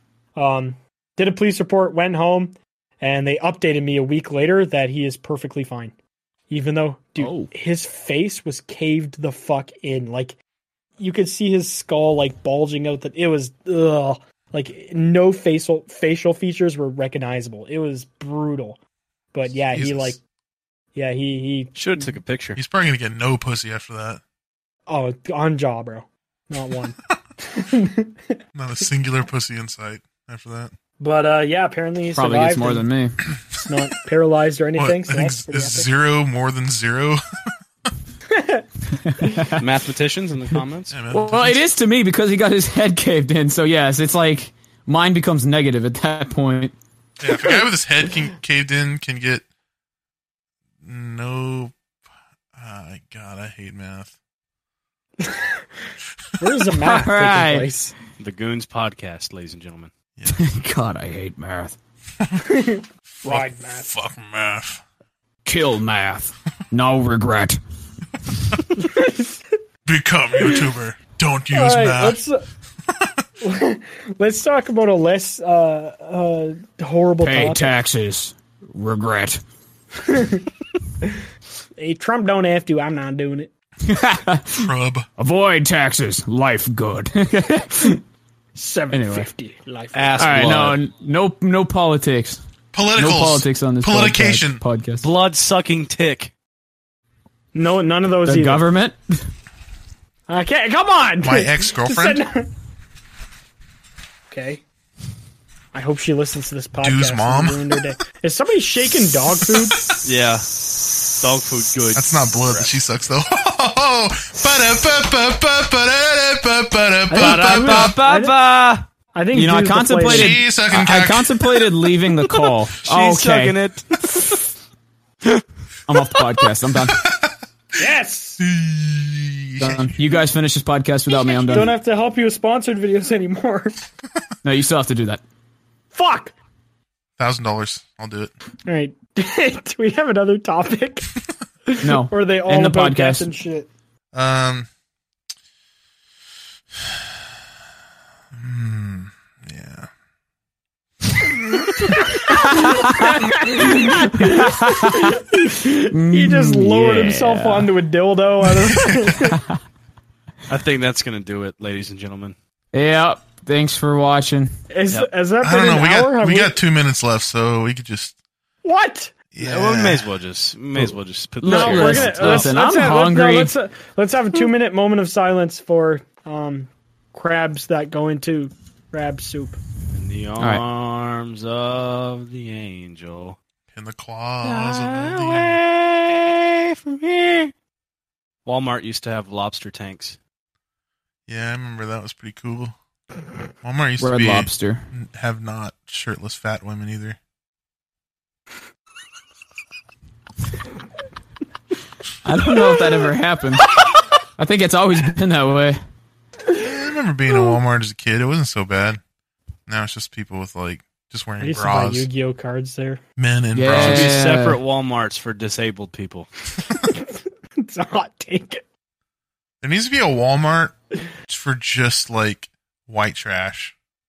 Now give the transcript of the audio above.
Um, did a police report, went home, and they updated me a week later that he is perfectly fine. Even though, dude, Oh. his face was caved the fuck in. Like, you could see his skull like bulging out. That it was ugh. Like no facial facial features were recognizable. It was brutal. But yeah, he Jesus. like, yeah, he he Should have took a picture. He's probably gonna get no pussy after that. Oh, on jaw, bro. Not one. Not a singular pussy in sight after that. but uh, yeah, apparently he Probably survived. gets more and than me. he's not paralyzed or What, I anything. so think that's z- pretty epic. zero more than zero. Mathematicians in the comments. Yeah, man. Well, it is to me because he got his head caved in. So yes, it's like mine becomes negative at that point. Yeah, if a guy with his head can, caved in can get no. ah, God, I hate math. Where's the math taking Alright. place? The Goons podcast, ladies and gentlemen. God, I hate math. Ride math. Fuck math. Kill math. No regret. Become YouTuber. Don't use All right, math. let's, uh, let's talk about a less uh, uh, horrible Pay topic. taxes. Regret. Hey, Trump don't have to. I'm not doing it. Trub. Avoid taxes. Life good. Seven fifty life. Ass All right, no, blood. n- no, no politics. Politicals. No politics on this Politication. podcast. podcast. Blood sucking tick. no, none of those The either. government. okay, come on. My ex girlfriend. okay. I hope she listens to this podcast. Dude's It mom. ruined her day. Is somebody shaking dog food? Yeah. Dog food good. That's not blood that she sucks though. Ba-da-ba-ba-ba-ba-da-da-ba-ba-da-ba. Ba-ba-ba. I think You know, I Drew's the flavor. contemplated. She's sucking I, I cock. contemplated leaving the call. Oh, She's okay, sucking it. I'm off the podcast. I'm done. Yes. done. You guys finish this podcast without me. I'm done. Don't have to help you with sponsored videos anymore. no, you still have to do that. Fuck. Thousand dollars. I'll do it. All right. Do we have another topic? No, Or are they all End the about podcast. death and shit? Um. hmm, Yeah. He just lowered himself onto a dildo. I don't I think that's gonna do it, ladies and gentlemen. Yep. Thanks for watching. Is, Has that I been don't an know. We hour? got Have we got two minutes left, so we could just. what? Yeah. Yeah. Well, we may as well just we may as well just put No, this here. We're Listen, gonna, listen, I'm let's, have, let's- no, hungry. Let's, uh, let's have a two minute moment of silence for um, crabs that go into crab soup. In the right. arms of the angel. In the claws. of Ah, the- Away from here. Walmart used to have lobster tanks. Yeah, I remember that was pretty cool. Walmart used to Red be Lobster. have not shirtless fat women either. I don't know if that ever happened. I think it's always been that way. I remember being at Walmart as a kid. It wasn't so bad. Now it's just people with like just I wearing used to buy bras. Yu Gi Oh cards there. Men in Yeah. Be bras. separate Walmarts for disabled people. It's a hot take. There needs to be a Walmart for just like white trash.